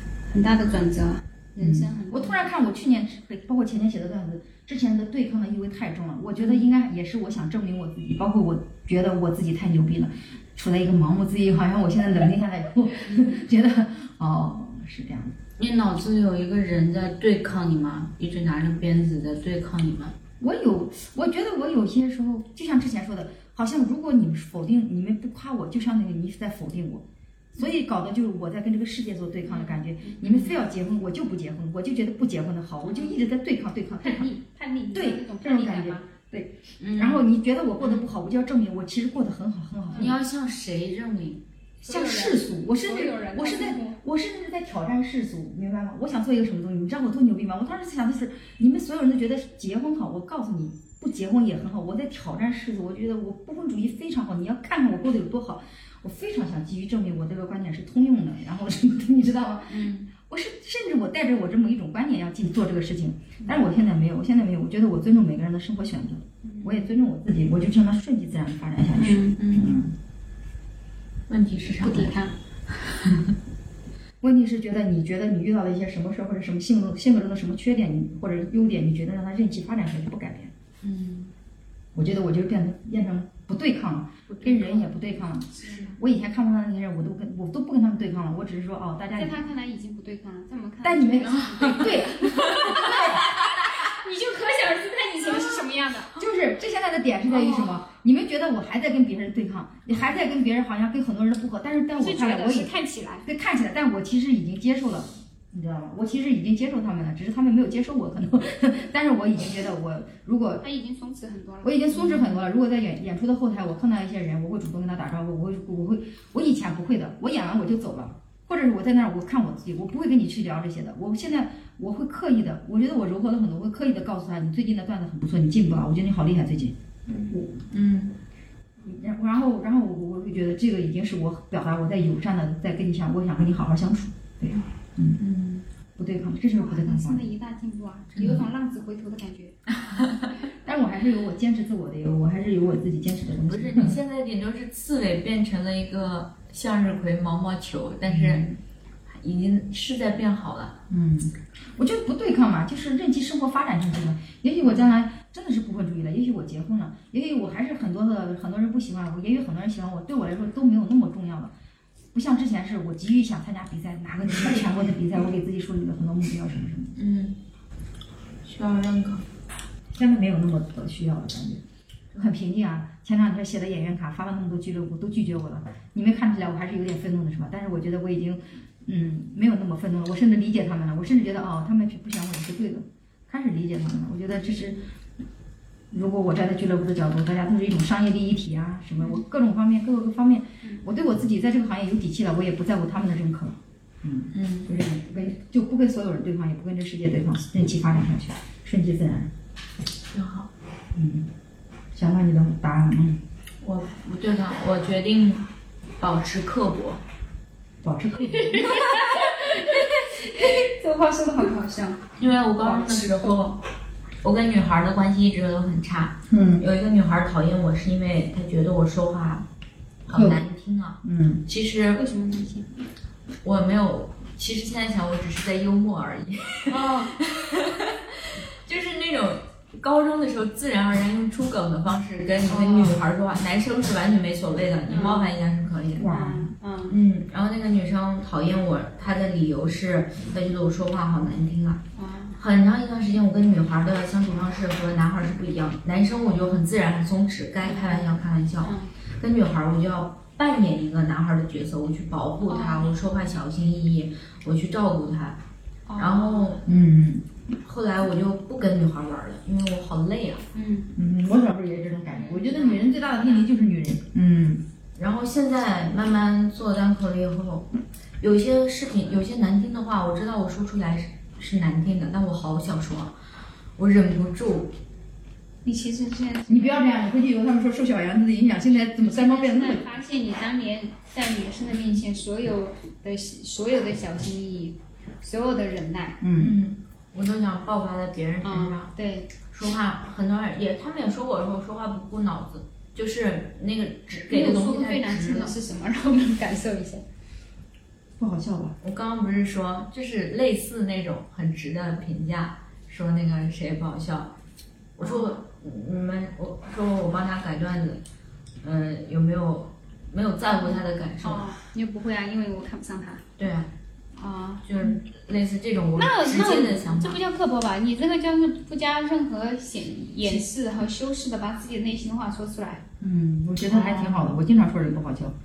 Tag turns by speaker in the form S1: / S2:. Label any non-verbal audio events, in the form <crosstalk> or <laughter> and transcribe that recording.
S1: 很大的转折，人生很。
S2: 我突然看我去年包括前年写的段子，之前的对抗的意味太重了。我觉得应该也是我想证明我自己，包括我觉得我自己太牛逼了，处在一个盲目自己，好像我现在冷静下来以后， <laughs> 觉得哦是这样的。
S3: 你脑子里有一个人在对抗你吗？一直拿着鞭子在对抗你吗？
S2: 我有，我觉得我有些时候，就像之前说的，好像如果你们否定，你们不夸我，就相当于你是在否定我，所以搞得就是我在跟这个世界做对抗的感觉。你们非要结婚，我就不结婚，我就觉得不结婚的好，我就一直在对抗对抗对
S1: 叛
S2: 抗。
S1: 逆，叛逆，
S2: 对
S1: 那种
S2: 这
S1: 叛
S2: 种
S1: 逆
S2: 感
S1: 感
S2: 觉
S1: 吗？
S3: 嗯
S2: 然后你觉得我过得不好，我就要证明我其实过得很好很好。
S3: 你要向谁认为？
S2: 像世俗，我甚
S1: 所
S2: 至
S1: 有人
S2: 我是在
S1: 都是
S2: 我甚至是在挑战世俗，明白吗？我想做一个什么东西，你知道我多牛逼吗？我当时想的是，你们所有人都觉得结婚好，我告诉你，不结婚也很好。我在挑战世俗，我觉得我不婚主义非常好，你要看看我过得有多好。我非常想急于证明我这个观点是通用的，然后你知道吗？
S3: 嗯，
S2: 我是甚至我带着我这么一种观点要去做这个事情，但是我现在没有，我现在没有，我觉得我尊重每个人的生活选择，我也尊重我自己，我就让它顺其自然地发展下去。
S1: 嗯，
S2: 嗯
S3: 问题是啥
S1: 不
S3: 呢？
S1: 抵抗，
S2: 问题是觉得你觉得你遇到了一些什么事儿，或者什么性格性格中的什么缺点，你或者优点，你觉得让它任其发展下去不改变。
S3: 嗯，
S2: 我觉得我就变成变成不对抗了，跟人也不对抗了。我以前看不上的那些人，我都跟我都不跟他们对抗了，我只是说哦，大家
S1: 在他看来已经不对抗了，在我们看来，
S2: 但你 <laughs> 们
S1: 你
S2: 对，
S1: 就可想而知他以前是什么样的。
S2: 就是这现在的点是在于什
S1: 哦
S2: 么？你们觉得我还在跟别人对抗，你还在跟别人好像跟很多人的不合，但是但我
S1: 是
S2: 看
S1: 觉
S2: 来
S1: 得
S2: 我
S1: 是
S2: 也
S1: 看起来，
S2: 对看起来，但我其实已经接受了。你知道吗？我其实已经接受他们了，只是他们没有接受我，可能。 <laughs> 但是我已经觉得我如果
S1: 他已经松弛很多了。
S2: 我已经松弛很多了。如果在演演出的后台，我碰到一些人，我会主动跟他打招呼，我会我会我以前不会的，我演完我就走了，或者是我在那儿我看我自己，我不会跟你去聊这些的。我现在我会刻意的，我觉得我柔和了很多，我会刻意的告诉他，你最近的段子很不错，你进步啊，我觉得你好厉害最近。
S3: 嗯，
S2: 然然后然后我我会觉得这个已经是我表达我在友善的在跟你想，我想跟你好好相处，对，嗯嗯，不对抗，这是不对
S1: 哇
S2: 抗
S1: 那真
S2: 方
S1: 的一大进步啊，有种浪子回头的感
S2: <laughs>
S1: 觉。
S2: 但是我还是有我坚持自我的，有我还是有我自己坚持的东
S3: 不
S2: 西。
S3: 是，你现在顶多是刺猬变成了一个向日葵毛毛球，但是已经是在变好了。
S2: 嗯，我觉得不对抗嘛，就是任其生活发展下去嘛。也许我将来真的是不婚主义了，也许我结婚了，也许我还是很多的很多人不喜欢我，也许很多人喜欢我，对我来说都没有那么重要了。不像之前是我急于想参加比赛，哪个地方全国的比赛，我给自己树立了很多目标什么什么，
S3: 嗯，需要认可。
S2: 现在没有那么多需要了，感觉很平静啊。前两天写的演员卡发了那么多俱乐部都拒绝我了，你没看出来我还是有点愤怒的是吧？但是我觉得我已经，嗯，没有那么愤怒了，我甚至理解他们了，我甚至觉得哦，他们不选我也是对的，开始理解他们了。我觉得这是，如果我站在俱乐部的角度，大家都是一种商业利益体啊，什么我各种方面各个方面，我对我自己在这个行业有底气了，我也不在乎他们的认可了，
S3: 嗯，
S2: 就是不跟就不跟所有人对抗，也不跟这世界对抗，任其发展下去，顺其自然。
S3: 挺好。
S2: 嗯，想到你的答案吗？
S3: 我不对抗，我决定保持刻薄。
S2: 保持克制。
S1: 这话说的好搞笑。
S3: 因为我高中的时候，我跟女孩的关系一直都很差。
S2: 嗯
S3: 有一个女孩讨厌我，是因为她觉得我说话好难听啊。
S2: 嗯，
S3: 其实
S1: <laughs> 为什么呢？
S2: <laughs>
S1: 以前
S3: 我没有，其实现在想，我只是在幽默而已。 <laughs>
S1: 哦，
S3: 就是那种高中的时候，自然而然用出梗的方式跟一个女孩说话，男生是完全没所谓的，你冒犯一下是可以的。
S2: 哇，
S1: 嗯，
S3: 嗯，然后那个女生讨厌我，她的理由是她觉得我说话好难听啊。
S1: 哇，
S3: 很长一段时间，我跟女孩的相处方式和男孩是不一样的。男生我就很自然、很松弛，该开玩笑开玩笑
S1: 嗯。
S3: 跟女孩我就要扮演一个男孩的角色，我去保护她，我说话小心翼翼，我去照顾她。
S1: 哦
S3: 然后
S2: 嗯
S3: 后来我就不跟女孩玩了，因为我好累啊。
S1: 嗯，
S2: 嗯，我小时候也是这种感觉。我觉得女人最大的天敌就是女人。嗯
S3: 然后现在慢慢做单口了以后，有些视频有些难听的话，我知道我说出来是是难听的，但我好想说，我忍不住。
S1: 你其实现在
S2: 你不要这样，你回去以后他们说受小杨子的影响，现在怎么三方面
S1: 现
S2: 都
S1: 在发现你当年在女生的面前，所有的所有的小心翼翼，所有的忍耐，
S2: 嗯
S3: 嗯，我都想爆发在别人身上。
S1: 嗯，对，
S3: 说话很多人也，他们也说我说我说话不顾脑子，就是那个直
S1: 你
S3: 给
S1: 有
S3: 的
S1: 说
S3: 东西
S1: 过最难
S3: 太直
S1: 听的
S3: 了。
S1: 是什么？ <laughs> 让我们感受一下。
S2: 不好笑吧？
S3: 我刚刚不是说，就是类似那种很直的评价，说那个谁不好笑，我说我嗯你们，我说我帮他改段子，嗯、有没有没有在乎他的感受？
S1: 哦，你又不会啊，因为我看不上他。
S3: 对啊，
S1: 哦，
S3: 就是类似这种我
S1: 那
S3: 直
S1: 那
S3: 接的想
S1: 这
S3: 法
S1: 不。叫刻薄吧？你这个叫是不加任何显掩饰和修饰的，把自己内心的话说出来。
S2: 嗯，我觉得还挺好的。我经常说人不好笑，